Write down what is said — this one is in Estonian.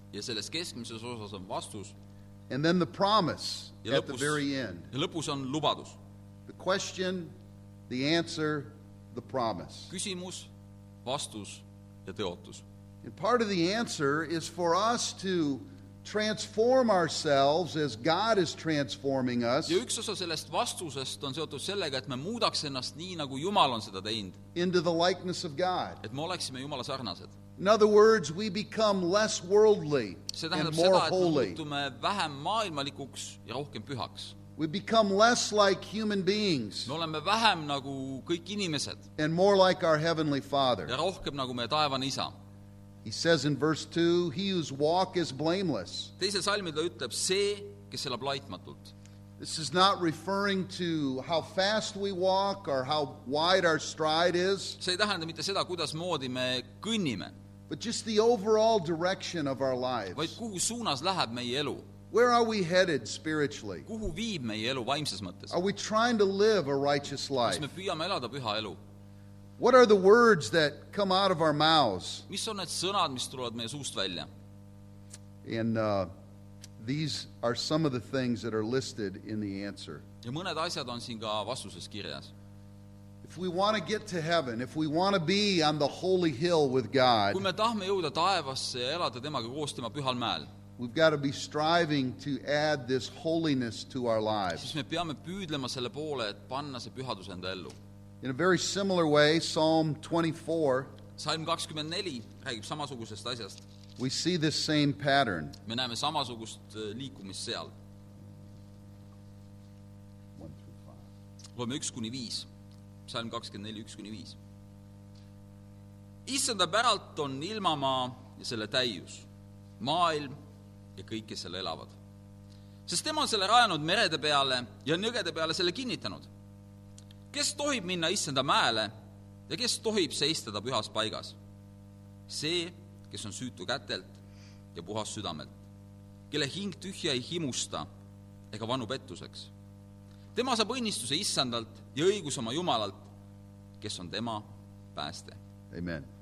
ja selles keskmises osas on vastus and then the promise ja at the lõpus , very end. ja lõpus on lubadus The question, the answer, the promise. küsimus , vastus ja tõotus . And part of the answer is for us to transform ourselves as God is transforming us ja üks osa sellest vastusest on seotud sellega , et me muudaks ennast nii , nagu Jumal on seda teinud , into the likeness of God. et me oleksime Jumala sarnased . In other words, we become less worldly see and tähendab more seda , et me holy. muutume vähem maailmalikuks ja rohkem pühaks . We become less like human beings me oleme vähem nagu kõik inimesed and more like our Heavenly Father. ja rohkem nagu meie taevane isa . He says in verse 2 He whose walk is blameless. teisel salmil ta ütleb , see , kes elab laitmatult . This is not referring to how fast we walk or how wide our stride is. see ei tähenda mitte seda , kuidasmoodi me kõnnime , but just the overall direction of our vaid lives. kuhu suunas läheb meie elu . Where are we headed spiritually? kuhu viib meie elu vaimses mõttes ? Are we trying to live a righteous kas life? me püüame elada püha elu ? What are the words that come out of our mouths? mis on need sõnad , mis tulevad meie suust välja ? And uh, these are some of the things that are listed in the answer. ja mõned asjad on siin ka vastuses kirjas . If we want to get to heaven, if we want to be on the holy hill with God, kui me tahame jõuda taevasse ja elada temaga koos tema pühal mäel , we've got to be striving to add this holiness to our lives. siis me peame püüdlema selle poole , et panna see pühadus enda ellu . In a very similar way, Psalm 24, salm kakskümmend neli räägib samasugusest asjast . we see this same pattern. me näeme samasugust äh, liikumist seal . One through five. loeme üks kuni viis , salm kakskümmend neli , üks kuni viis . issanda päralt on ilmamaa ja selle täius , maailm ja kõik , kes seal elavad . sest tema on selle rajanud merede peale ja nõgede peale selle kinnitanud . kes tohib minna issanda mäele ja kes tohib seista ta pühas paigas ? see , kes on süütu kätelt ja puhas südamelt , kelle hing tühja ei himusta ega vanu pettuseks tema saab õnnistuse issandalt ja õigus oma jumalalt , kes on tema pääste . Amen.